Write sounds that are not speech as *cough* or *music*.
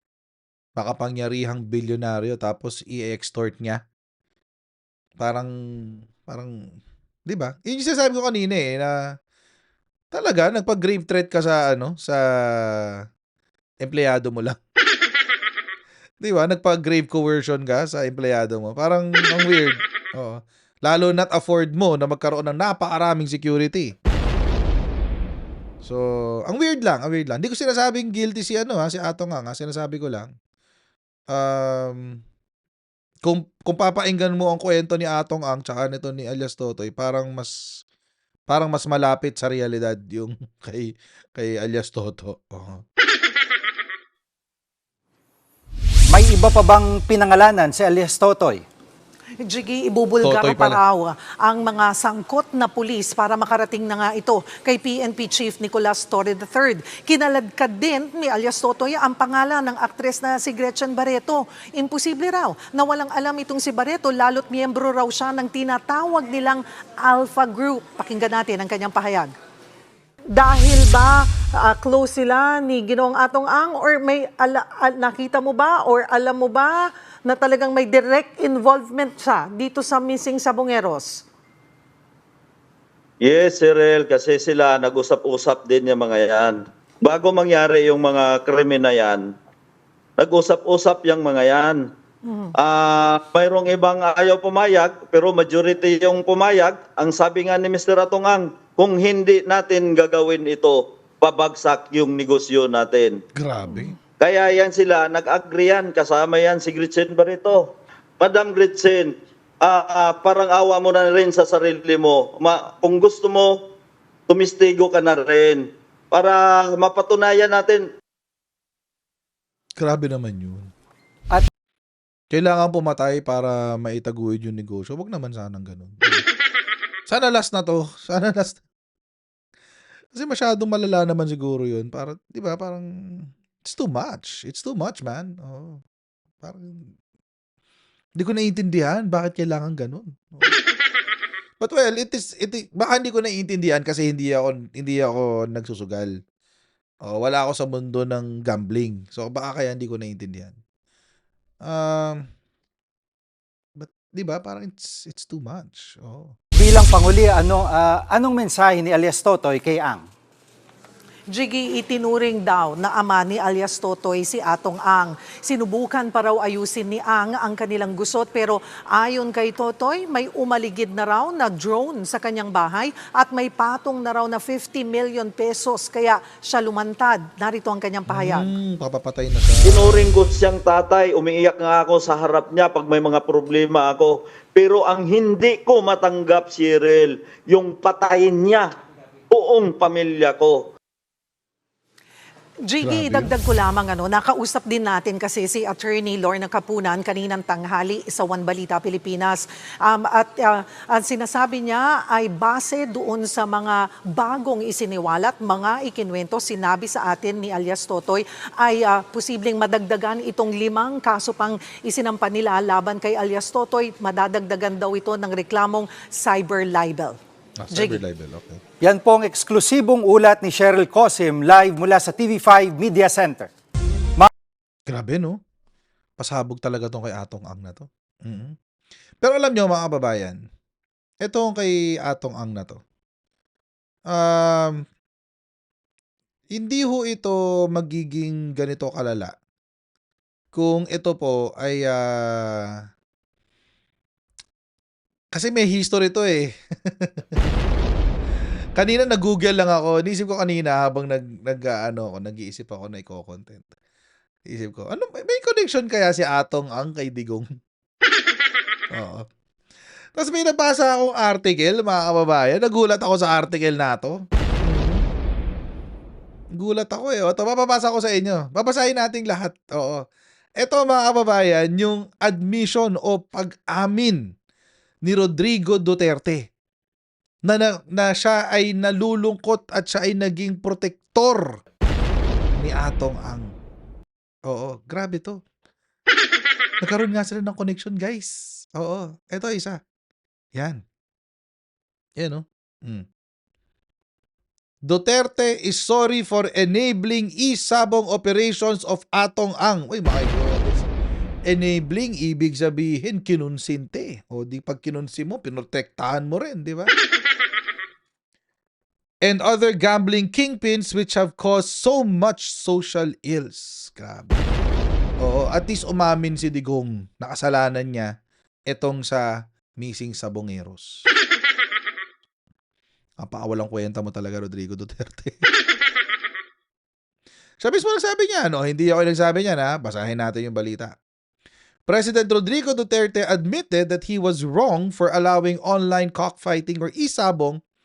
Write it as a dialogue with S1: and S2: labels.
S1: makapangyarihang bilyonaryo, tapos i-extort niya. Parang, parang, di ba? Yun yung sinasabi ko kanina eh, na talaga, nagpag-grave threat ka sa, ano, sa empleyado mo lang. *laughs* di ba? Nagpag-grave coercion ka sa empleyado mo. Parang, ang weird. *laughs* Oo. Lalo not afford mo na magkaroon ng napakaraming security. So, ang weird lang, ang weird lang. Hindi ko sinasabing guilty si ano ha, si Atong nga, sinasabi ko lang. Um, kung kung papainggan mo ang kwento ni Atong Ang tsaka nito ni Alias Totoy, parang mas parang mas malapit sa realidad yung *laughs* kay kay Alias Toto. Oo.
S2: May iba pa bang pinangalanan si alias Totoy?
S3: Jiggy, ibubulgar
S1: Totoy
S3: pa
S1: pala.
S3: raw ang mga sangkot na pulis para makarating na nga ito kay PNP Chief Nicolas Torre III. Kinaladkad din ni alias Totoy ang pangalan ng aktres na si Gretchen Barreto. Imposible raw na walang alam itong si Barreto lalo't miyembro raw siya ng tinatawag nilang Alpha Group. Pakinggan natin ang kanyang pahayag. Dahil ba ah, close sila ni Ginoong Atong Ang or may ala- al- nakita mo ba or alam mo ba na talagang may direct involvement siya dito sa missing Sabongeros?
S4: Yes, Cyril, kasi sila nag-usap-usap din yung mga yan. Bago mangyari yung mga krimen na yan, nag-usap-usap yung mga yan. Ah, mayroong ibang ayaw pumayag, pero majority yung pumayag. Ang sabi nga ni Mr. Atongang, kung hindi natin gagawin ito, babagsak yung negosyo natin.
S1: Grabe.
S4: Kaya yan sila, nag-agree yan, kasama yan si Gretchen Barreto. Madam Gretchen, ah, ah, parang awa mo na rin sa sarili mo. Ma, kung gusto mo, tumistigo ka na rin. Para mapatunayan natin,
S1: Grabe naman yun.
S2: At-
S1: Kailangan pumatay para maitaguhin yung negosyo. Wag naman sanang ganun. *laughs* Sana last na to. Sana last. Kasi masyadong malala naman siguro yun. Para, di ba, parang, it's too much. It's too much, man. Oh. Parang, hindi ko naiintindihan bakit kailangan ganun. Oo. *laughs* But well, it is it i- baka hindi ko naiintindihan kasi hindi ako hindi ako nagsusugal. Oh, wala ako sa mundo ng gambling. So baka kaya hindi ko naiintindihan. Um But 'di ba parang it's it's too much. Oh.
S2: Bilang Panguli, ano, ah, anong mensahe ni alias Totoy kay Ang?
S3: Jiggy, itinuring daw na ama ni alias Totoy si Atong Ang. Sinubukan pa raw ayusin ni Ang ang kanilang gusot pero ayon kay Totoy, may umaligid na raw na drone sa kanyang bahay at may patong na raw na 50 million pesos kaya siya lumantad. Narito ang kanyang pahayag.
S1: Hmm, papapatay na siya.
S4: Tinuring ko siyang tatay, umiiyak nga ako sa harap niya pag may mga problema ako. Pero ang hindi ko matanggap, Cyril, yung patayin niya buong pamilya ko.
S3: Jiggy,
S1: Grabe.
S3: dagdag ko lamang ano, nakausap din natin kasi si Attorney Lorna Kapunan kaninang tanghali sa One Balita Pilipinas. Um, at uh, ang sinasabi niya ay base doon sa mga bagong isiniwalat, mga ikinwento, sinabi sa atin ni alias Totoy, ay uh, posibleng madagdagan itong limang kaso pang isinampa nila laban kay alias Totoy. Madadagdagan daw ito ng reklamong cyber libel.
S1: Ah,
S3: Jiggy.
S1: libel, okay.
S2: Yan po ang eksklusibong ulat ni Cheryl Cosim live mula sa TV5 Media Center.
S1: Grabe, no? Pasabog talaga tong kay Atong Ang na to. Mhm. Pero alam nyo, mga kababayan, itong kay Atong Ang na to, um, hindi ho ito magiging ganito kalala kung ito po ay ah, kasi may history to eh. *laughs* kanina nag-google lang ako. Nisip ko kanina habang nag, nag ano ako, nag-iisip ako na i-content. Isip ko, ano, may, connection kaya si Atong ang kay Digong? *laughs* Oo. Tapos may nabasa akong article, mga kababayan. Nagulat ako sa article na to. Gulat ako eh. Ito, mapapasa ko sa inyo. Babasahin natin lahat. Oo. Ito mga kababayan, yung admission o pag-amin ni Rodrigo Duterte na, na, na siya ay nalulungkot at siya ay naging protektor ni Atong Ang. Oo, grabe to. *laughs* Nagkaroon nga sila ng connection, guys. Oo, eto isa. Yan. Yan, no? Mm. Duterte is sorry for enabling isabong operations of Atong Ang. Uy, goodness. Enabling, ibig sabihin, kinunsinte. O di pag kinunsi mo, pinotektahan mo rin, di ba? *laughs* And other gambling kingpins which have caused so much social ills. Grabe. Oo, at least umamin si Digong na kasalanan niya itong sa missing sabongeros. *laughs* Ang pakawalang kwenta mo talaga, Rodrigo Duterte. Siya mismo nagsabi niya, no? Hindi ako nagsabi niya, na Basahin natin yung balita. President Rodrigo Duterte admitted that he was wrong for allowing online cockfighting or isabong